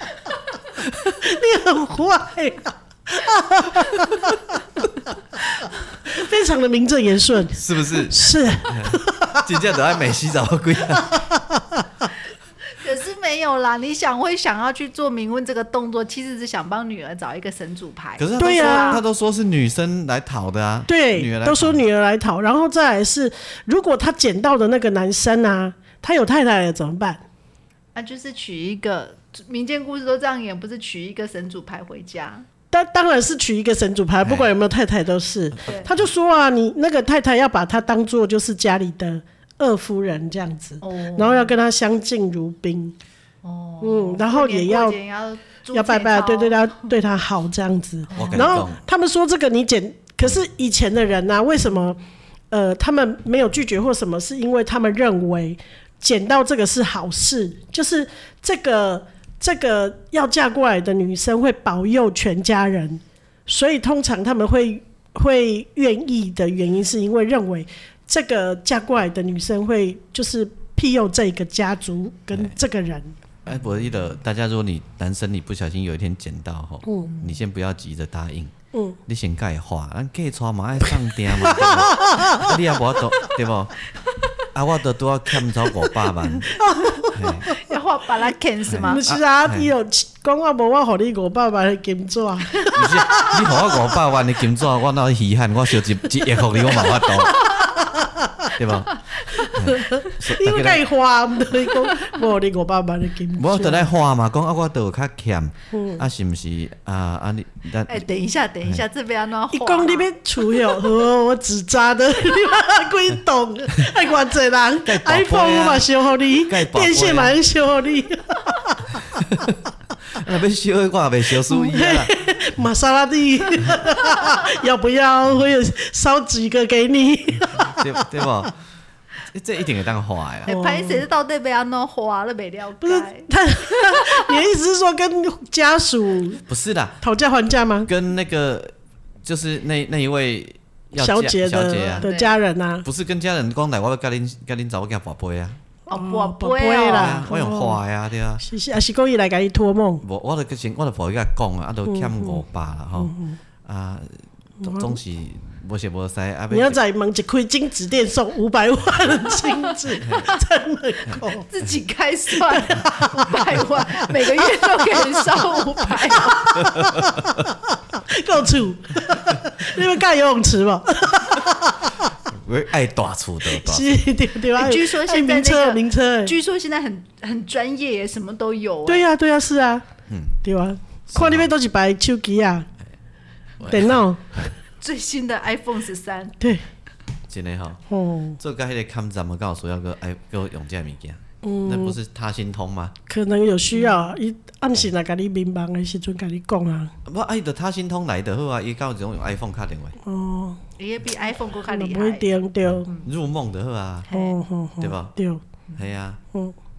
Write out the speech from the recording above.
你很坏、啊， 非常的名正言顺！”。是不是？是，今天都爱美西怎么鬼啊？可是没有啦。你想会想要去做明问这个动作，其实是想帮女儿找一个神主牌可。是他都对啊说他都说是女生来讨的啊，女对，儿来都讨说女儿来讨，然后再来是，如果他捡到的那个男生啊，他有太太了怎么办？那、就是娶一个民间故事都这样演，不是娶一个神主牌回家？当当然是娶一个神主牌，不管有没有太太都是。 他就说啊，你那个太太要把她当做就是家里的二夫人这样子，哦，然后要跟她相敬如宾，哦，嗯，然后也要过年过节要祝要拜拜，节操对对，要对她好这样子。我跟你然后讲，他们说这个你捡，可是以前的人呢、啊为什么呃他们没有拒绝或什么？是因为他们认为捡到这个是好事，就是这个这个要嫁过来的女生会保佑全家人，所以通常他们会会愿意的原因，是因为认为这个嫁过来的女生会就是庇佑这个家族跟这个人。哎，我记得大家，如果你男生你不小心有一天捡到吼，你先不要急着答应，嗯，啊你先改话，咱嫁娶嘛爱 上定嘛，对不啊你也无懂对不？啊，我都都要欠超五百万， 要画巴拉 Ken 是吗不？是啊，伊有讲我无我互你啊五百万的金纸。 不是，你给我五百万的金纸，我哪有遗憾？我烧一一亿互你，我嘛法度，对吧？ 你应该花，毋对伊讲， 无你五百万的金无就纸。来话嘛，讲啊，我都有较欠，啊是毋是啊啊你咱哎、等一下，等一下，这边要乱画。伊讲你要厝 哟，呵，我纸扎的， 你妈鬼懂， 爱偌济人盖宝贝啊，iPhone 我嘛烧互你，盖宝贝啊电线嘛烧互你， 啊要烧的我也袂烧输伊啊，玛莎拉蒂， 要不要？我也烧几个给你。 对 对无？这这一定会当啊话的啦哎，拍谁是到底被安弄花了没了解？不是他，你的意思是说跟家属不是啦，讨价还价吗？跟那个就是那那一位要小嫁姐小的姐啊，的家人啊，不是跟家人讲来，我要甲恁甲恁查某囝跋杯啊，哦，哦不会宝贝对啦哦，啊，我用话呀，对啊。是是，啊是故意来给你托梦。无，我就先，我就抱伊甲讲啊，啊，都欠五百啦嗯吼，啊，总总是无是无使啊，你要要在门一开金子店送五百万的金子 在门口， 自己开算五百万，每个月都给你烧五 百 万，够处， 你们盖游泳池吧？我爱大厝的大，是，对对吧？据说现在哎名那车个名车，哎据说现在很很专业耶，什么都有。对，呀对呀是啊，嗯对吧？看那边都是白手机啊，电脑，最新的 iPhone 十三，对，真的吼，哦，做甲迄个看站嘛，告诉要个爱个用这物件，嗯那不是他心通吗？可能有需要，伊暗时来甲你民房的时阵甲你讲啊，我爱的他心通来的好啊，伊到这种用 iPhone 卡电话哦，也比 iPhone 更加那嗯厉不一害。定对，哦入梦的好啊，哦对吧对，系啊，嗯，哦